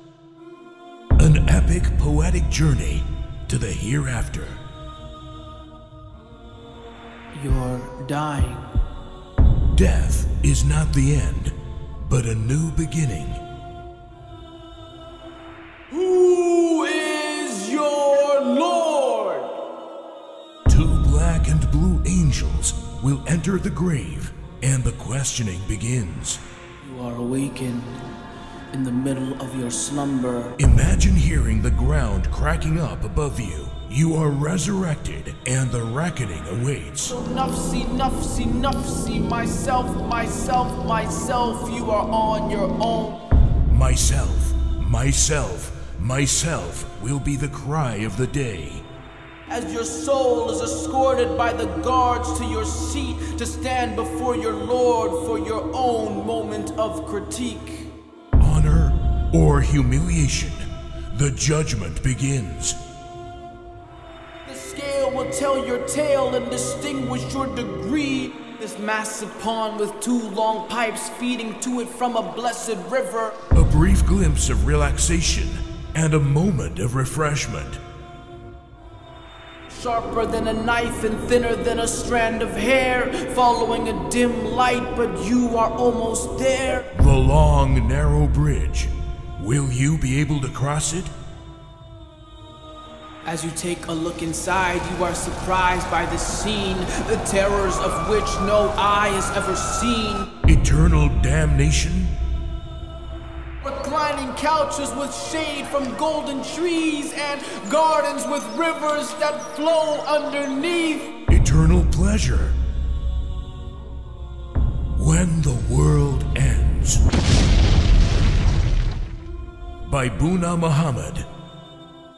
an epic poetic journey to the hereafter. You're dying. Death is not the end, but a new beginning. Who is your Lord? Two black and blue angels will enter the grave, and the questioning begins. You are awakened in the middle of your slumber. Imagine hearing the ground cracking up above you. You are resurrected, and the reckoning awaits. Nufsy, nufsy, nufsy, myself, myself, myself, you are on your own. Myself, myself, myself will be the cry of the day. As your soul is escorted by the guards to your seat to stand before your Lord for your own moment of critique. Honor or humiliation, the judgment begins. The scale will tell your tale and distinguish your degree. This massive pond with two long pipes feeding to it from a blessed river. A brief glimpse of relaxation and a moment of refreshment. Sharper than a knife and thinner than a strand of hair. Following a dim light, but you are almost there. The long, narrow bridge. Will you be able to cross it? As you take a look inside, you are surprised by the scene, the terrors of which no eye has ever seen. Eternal damnation? Reclining couches with shade from golden trees and gardens with rivers that flow underneath. Eternal pleasure? When the world ends. By Boonaa Mohammed.